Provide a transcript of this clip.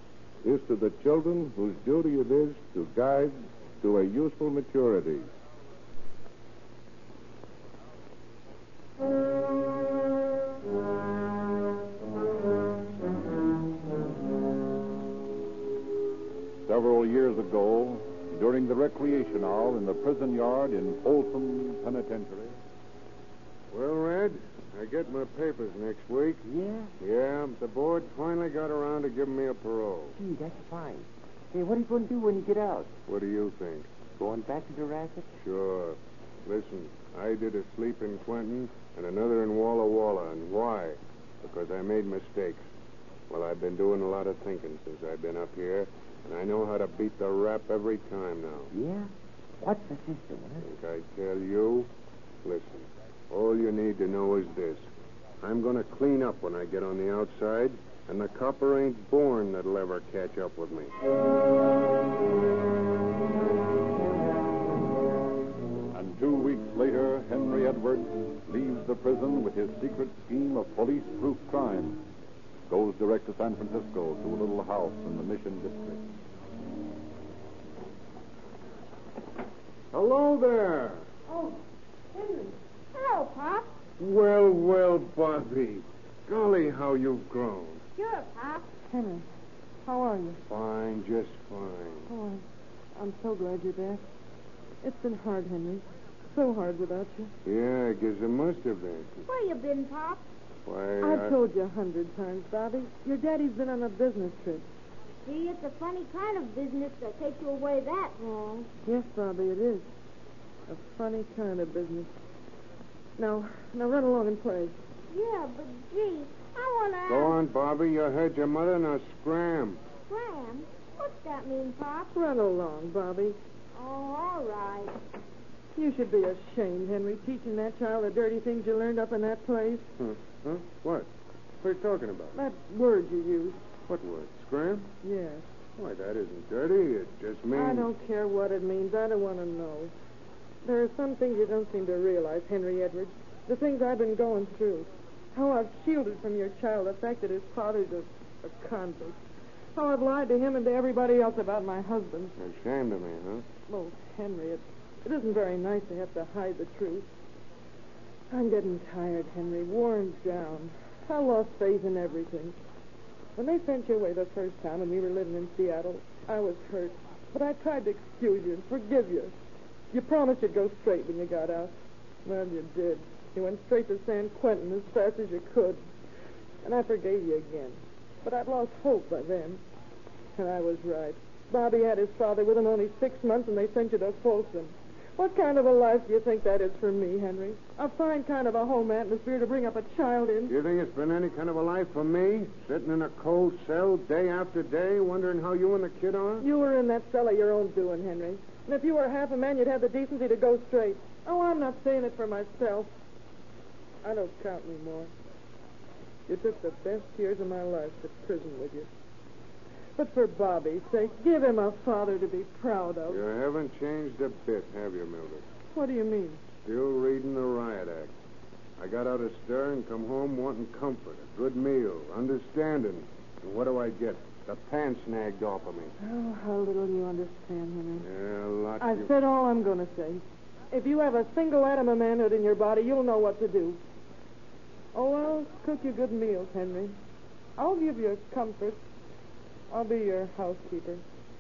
is to the children whose duty it is to guide to a useful maturity. Several years ago, during the recreation hour in the prison yard in Folsom Penitentiary. Well, Red, I get my papers next week. Yeah? Yeah, the board finally got around to giving me a parole. Gee, that's fine. Hey, what are you going to do when you get out? What do you think? Going back to the racket? Sure. Listen, I did a sleep in Clinton and another in Walla Walla. And why? Because I made mistakes. Well, I've been doing a lot of thinking since I've been up here, and I know how to beat the rap every time now. Yeah? What's the system, huh? Think I tell you? Listen, all you need to know is this. I'm going to clean up when I get on the outside, and the copper ain't born that'll ever catch up with me. J. Edwards leaves the prison with his secret scheme of police proof crime, goes direct to San Francisco to a little house in the Mission District. Hello there. Oh, Henry. Hello, Pop. Well, well, Bobby. Golly, how you've grown. Sure, Pop. Henry, how are you? Fine, just fine. Oh, I'm, I'm so glad you're back. It's been hard, Henry. So hard without you. Yeah, I guess it must have been. Where you been, Pop? Why, I've told you a hundred times, Bobby. Your daddy's been on a business trip. Gee, it's a funny kind of business to take you away that long. Yes, Bobby, it is. A funny kind of business. Now, now run along and play. Yeah, but gee, I want to Go on, Bobby. You heard your mother, now scram. Graham. What's that mean, Pop? Run along, Bobby. Oh, all right. You should be ashamed, Henry, teaching that child the dirty things you learned up in that place. Huh? What? What are you talking about? That word you used. What word? Scram? Yes. Why, that isn't dirty. It just means. I don't care what it means. I don't want to know. There are some things you don't seem to realize, Henry Edwards. The things I've been going through. How I've shielded from your child the fact that his father's a, a convict. How I've lied to him and to everybody else about my husband. Ashamed of me, huh? Oh, Henry, it, it isn't very nice to have to hide the truth. I'm getting tired, Henry, worn down. I lost faith in everything. When they sent you away the first time and we were living in Seattle, I was hurt. But I tried to excuse you and forgive you. You promised you'd go straight when you got out. Well, you did. You went straight to San Quentin as fast as you could. And I forgave you again. But I'd lost hope by then. And I was right. Bobby had his father with him only six months, and they sent you to Folsom. What kind of a life do you think that is for me, Henry? A fine kind of a home atmosphere to bring up a child in. Do you think it's been any kind of a life for me? Sitting in a cold cell day after day, wondering how you and the kid are? You were in that cell of your own doing, Henry. And if you were half a man, you'd have the decency to go straight. Oh, I'm not saying it for myself. I don't count anymore. You took the best years of my life to prison with you. But for Bobby's sake, give him a father to be proud of. You haven't changed a bit, have you, Mildred? What do you mean? Still reading the riot act. I got out of stir and come home wanting comfort, a good meal, understanding. And what do I get? The pants snagged off of me. Oh, how little you understand, Henry. Yeah, a lot I've you... said all I'm going to say. If you have a single atom of manhood in your body, you'll know what to do. Oh, I'll cook you good meals, Henry. I'll give you comfort. I'll be your housekeeper.